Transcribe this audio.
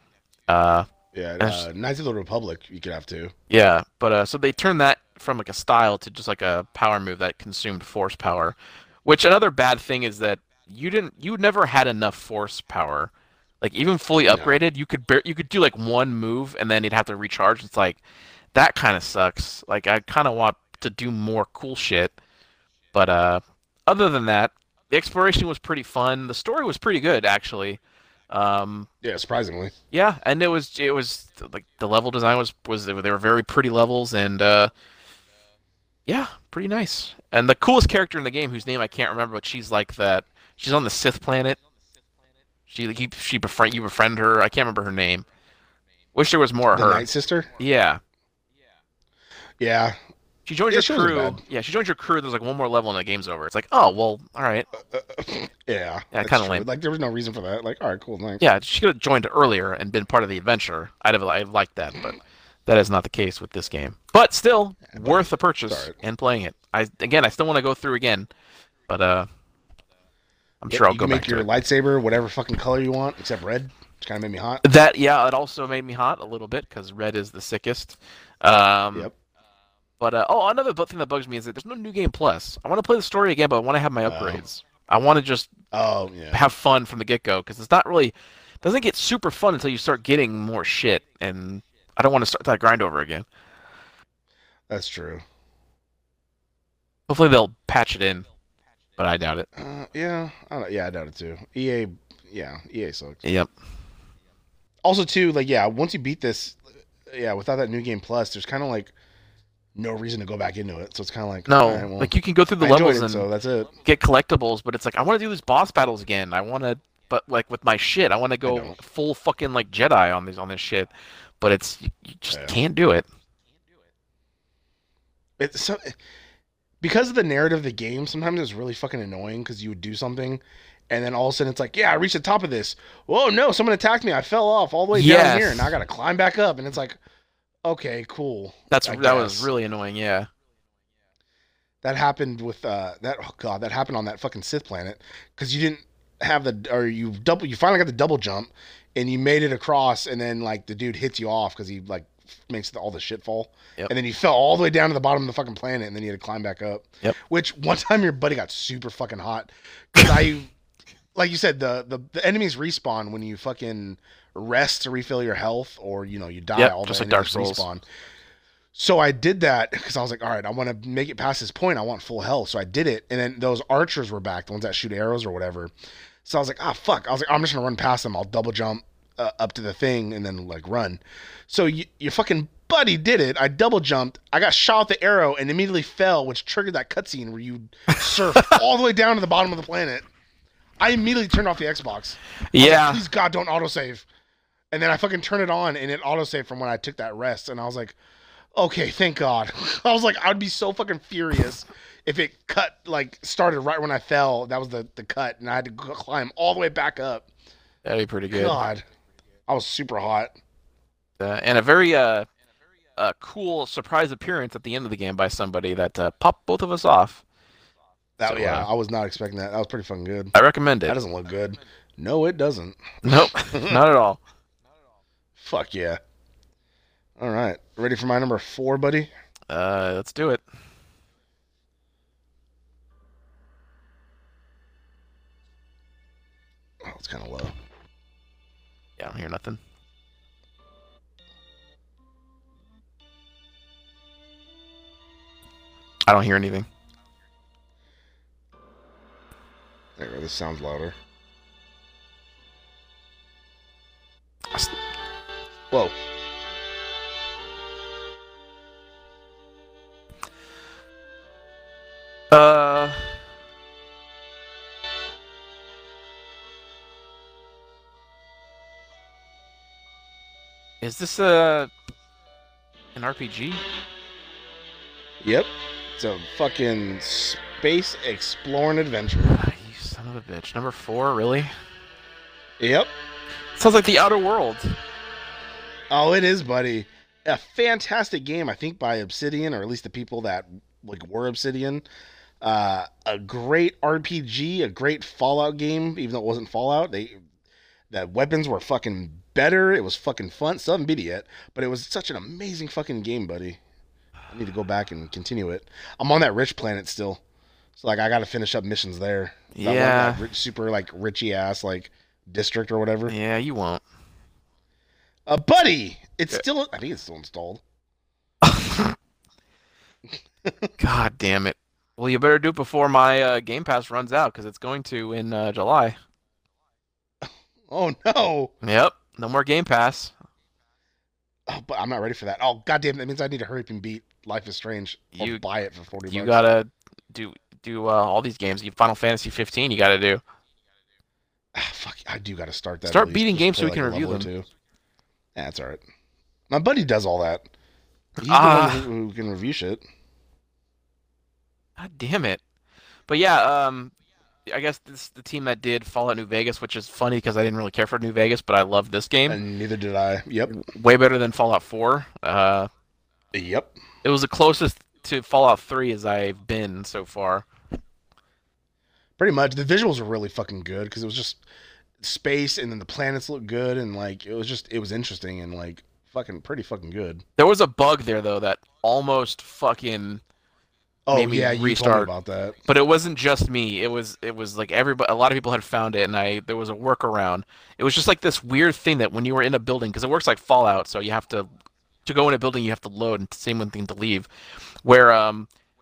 uh Yeah, That's- uh, Knights of the Republic, you could have to. yeah, but uh, so they turned that from like a style to just like a power move that consumed force power, which another bad thing is that you didn't you never had enough force power. Like even fully No. upgraded, you could bar- you could do like one move and then you'd have to recharge. It's like that kind of sucks. Like I kind of want to do more cool shit, but uh, other than that, the exploration was pretty fun. The story was pretty good actually. Um, Yeah, surprisingly. yeah, and it was it was like the level design was was they were, they were very pretty levels and uh yeah, pretty nice. And the coolest character in the game whose name I can't remember, but she's like that. She's on the Sith planet. She he, she befriend you befriend her. I can't remember her name. Wish there was more of The her. Night Sister. Yeah. Yeah. She joined Yeah, your she wasn't crew. bad. Yeah, she joined your crew. There's like one more level and the game's over. It's like, oh well, all right. Yeah. that's kinda true. lame. Like there was no reason for that. Like, all right, cool, thanks. Yeah, she could have joined earlier and been part of the adventure. I'd have I'd liked that, but that is not the case with this game. But still, worth the purchase Sorry. and playing it. I again, I still want to go through again, but uh, I'm Yeah, sure I'll you go can back make to your it. lightsaber whatever fucking color you want, except red. Which kind of made me hot. That yeah, it also made me hot a little bit because red is the sickest. Um, Yep. But uh, oh, another bu- thing that bugs me is that there's no new game plus. I want to play the story again, but I want to have my Oh. upgrades. I want to just Oh yeah. have fun from the get go because it's not really doesn't get super fun until you start getting more shit, and I don't want to start that grind over again. That's true. Hopefully they'll patch it in, but I doubt it. Uh, yeah. I don't, yeah, I doubt it too. EA. Yeah, EA sucks. Yep. also too like yeah once you beat this yeah without that new game plus there's kind of like no reason to go back into it so it's kind of like No, all right, well, like you can go through the I enjoyed levels it, and so that's it get collectibles, but it's like I want to do these boss battles again. I want to, but like with my shit, I want to go know. full fucking like Jedi on this on this shit. But it's you, you just Yeah. can't do it. it's so because of the narrative of the game sometimes it's really fucking annoying because you would do something and then all of a sudden it's like yeah i reached the top of this whoa no someone attacked me i fell off all the way down Yes. here and now i gotta climb back up and it's like okay cool That's I that was guess. really annoying. Yeah. That happened with uh that oh god, that happened on that fucking Sith planet because you didn't have the or you double you finally got the double jump and you made it across and then like the dude hits you off because he like makes the, all the shit fall Yep. and then you fell all the way down to the bottom of the fucking planet and then you had to climb back up. Yep. Which one time your buddy got super fucking hot because I like you said the, the the enemies respawn when you fucking rest to refill your health or you know you die Yep, all just the like Dark enemies Souls. respawn. So I did that because I was like, all right, I want to make it past this point. I want full health. So I did it. And then those archers were back, the ones that shoot arrows or whatever. So I was like, ah, fuck. I was like, I'm just going to run past them. I'll double jump uh, up to the thing and then like run. So y- your fucking buddy did it. I double jumped. I got shot with the arrow and immediately fell, which triggered that cutscene where you surf all the way down to the bottom of the planet. I immediately turned off the Xbox. Yeah. Please God, don't autosave. And then I fucking turn it on and it autosaved from when I took that rest. And I was like, okay, thank God. I was like, I'd be so fucking furious if it cut, like, started right when I fell. That was the, the cut. And I had to go- climb all the way back up. That'd be pretty good. God. I was super hot. Uh, and a very uh, uh, cool surprise appearance at the end of the game by somebody that uh, popped both of us off. That, So, yeah, uh, I was not expecting that. That was pretty fucking good. I recommend That it. doesn't look good. No, it doesn't. Nope, not at all. Fuck yeah. All right. Ready for my number four, buddy? Uh, let's do it. Oh, it's kind of low. Yeah, I don't hear nothing. I don't hear anything. There, we go, this sounds louder. Whoa. Uh. Is this a an RPG? Yep. It's a fucking space exploring adventure. Ah, you son of a bitch. Number four, really? Yep. Sounds like The Outer World. Oh, it is, buddy. A fantastic game, I think, by Obsidian, or at least the people that like were Obsidian. Uh, a great RPG, a great Fallout game, even though it wasn't Fallout. They the weapons were fucking better. It was fucking fun. Still haven't beat it yet, but it was such an amazing fucking game, buddy. I need to go back and continue it. I'm on that rich planet still, so like I got to finish up missions there. I want Yeah. that rich, super like richy ass like district or whatever. Yeah, you won't. Uh, buddy, it's Yeah. still. I think it's still installed. God damn it. Well, you better do it before my uh, Game Pass runs out because it's going to in uh, July. Oh no! Yep, no more Game Pass. Oh, but I'm not ready for that. Oh goddamn! That means I need to hurry up and beat Life is Strange or You- buy it for forty. You bucks. gotta do do uh, all these games. You Final Fantasy 15. You gotta do. Ah, fuck! I do gotta start that. at Start least. beating Just games so play, we can a level review or two. Yeah, that's all right. My buddy does all that. He's Ah. the one who, who can review shit. God damn it. But yeah, um, I guess this is the team that did Fallout New Vegas, which is funny because I didn't really care for New Vegas, but I love this game And neither did I. Yep. way better than Fallout 4. Uh, Yep. it was the closest to Fallout 3 as I've been so far. Pretty much. The visuals were really fucking good because it was just space, and then the planets looked good, and like it was just it was interesting and like fucking pretty fucking good. There was a bug there though that almost fucking Oh Maybe yeah, you restart. told me about that. But it wasn't just me. It was it was like everybody. A lot of people had found it, and I there was a workaround. It was just like this weird thing that when you were in a building, because it works like Fallout, so you have to to go in a building, you have to load, and same one thing to leave. Where um,